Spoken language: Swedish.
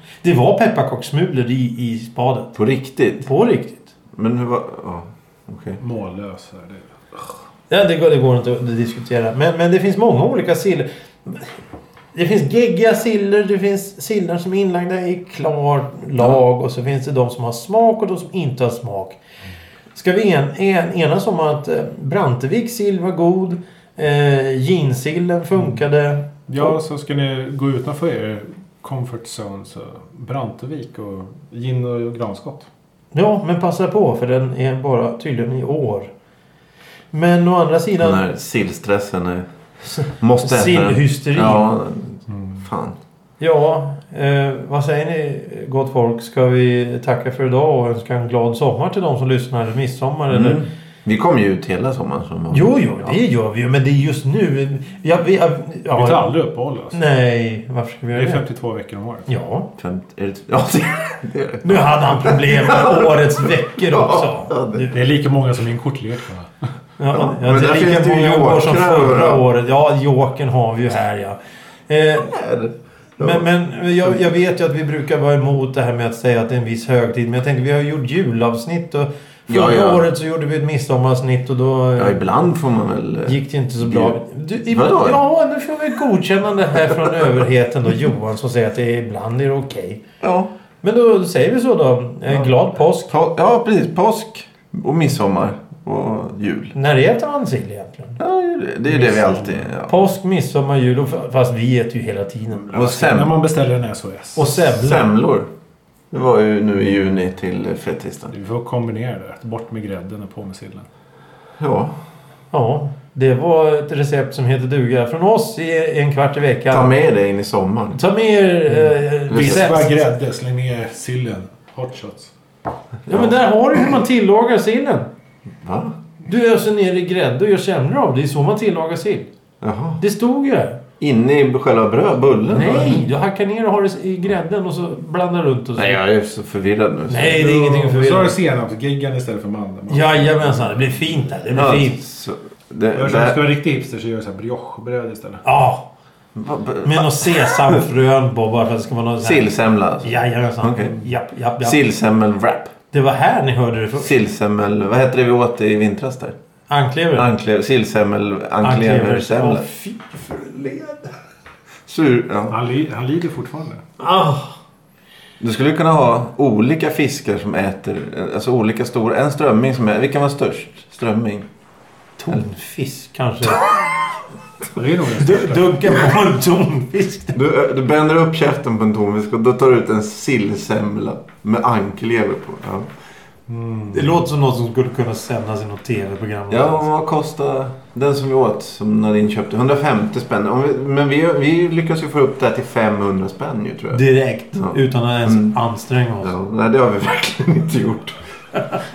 Det var pepparkakssmulor i, i spadet. På riktigt? På riktigt. Men hur var... Ja, okej. mållös. är det. Ja, det, går, det går inte att diskutera. Men, men det finns många olika sill. Det finns geggiga siller, det finns sillar som är inlagda i klar lag och så finns det de som har smak och de som inte har smak. Ska vi en, en, enas om att eh, Brantevik sill var god, eh, ginsillen funkade. Ja, så ska ni gå utanför er comfort zone så Brantevik och gin och granskott. Ja, men passa på för den är bara tydligen i år. Men å andra Den sidan... här sillstressen är... Måste äta den. Sillhysterin. Ja. Mm. Fan. Ja, eh, vad säger ni gott folk? Ska vi tacka för idag och önska en glad sommar till de som lyssnar? Midsommar eller? Mm. Vi kommer ju ut hela sommaren som vanligt. Jo, jo, det gör vi ju. Men det är just nu. Ja, vi, ja, ja, Vi tar aldrig uppehåll oss. Nej, varför ska vi Det göra är det? 52 veckor om året. Ja, Femt, är det, ja, det, det är det. nu hade han problem med årets veckor också. Ja, det- Du- Det är lika många som min kortlek. va? Ja, men det där är lika finns det ju många år som jokrar förra överallt. året. Ja, jokern har vi ju här ja. Eh, Men, men jag, Mm. jag vet ju att vi brukar vara emot det här med att säga att det är en viss högtid. Men jag tänkte vi har ju gjort julavsnitt och förra Ja, ja. året så gjorde vi ett midsommaravsnitt och då eh, ja, ibland får man väl... eh, gick det inte så bra. Du, i, Vadå? ja, nu får vi ett godkännande här från överheten då. Johan som säger att det är, ibland är det okej. Ja, Men då säger vi så då. Eh, glad påsk. pa, ja, precis. Påsk och midsommar och jul. När äter man sill egentligen? Ja, det är det- det är det vi alltid... Ja. Påsk, midsommar, jul och fast vi äter ju hela tiden. Och När sem, man beställer en SOS. Och semla. semlor. Det var ju nu i juni till eh, fredagstisdagen. Du får kombinera det. Bort med grädden och på med sillen. Ja, Ja, det var ett recept som heter duga från oss i en kvart i veckan. ta med det in i sommaren. Ta med er Mm. eh, Vispa recept. grädde, släng ner sillen. Hot shots. Ja, men där har du hur man tillagar sillen. Va? Du öser ner i grädde och gör semlor av. Det är så man tillagar sill. Jaha. Det stod ju där. Inne i själva bröd, bullen? Nej, du hackar ner och har det i grädden och så blandar runt och så. Nej, jag är så förvirrad nu. Nej, det är ingenting att Så har förvirra. du senapsgeggan istället för mandeln. Jajamensan, det blir fint där. Det blir Ja, fint. så- det, Gör det, så att du ska vara riktig hipster så gör du så här briochebröd istället. Ja, va, va, med något sesamfrön på bara för att det ska vara något... så här- sillsemla alltså. Jajamensan. Okej. Japp, japp, japp. Sillsemmel-wrap. Det var här ni hörde det först. Sillsemmel... Vad hette det vi åt i vintras där? Anklever. Ankle, sillsemmel... Åh, Ankleversemla. fy. Sur... Ja. Han, li- han lider fortfarande. Ah. Du skulle kunna ha olika fiskar som äter... Alltså olika stora... En strömming som är... Vilken var störst? Strömming. Tonfisk kanske. Det är nog den Du- största. Dunka på en tonfisk. Du, du bänder upp käften på en tonfisk och då tar du ut en sillsemla med anklever på. Ja, Det låter som något som skulle kunna sändas i något tv-program. ja och vad kostar den som vi åt som Nadine köpte? 150 spänn. Om vi, men vi, vi lyckas ju få upp det här till 500 spänn ju tror jag. Direkt. Ja. Utan att ens Mm. anstränga oss. Ja. Ja, nej, det har vi verkligen inte gjort. Eh,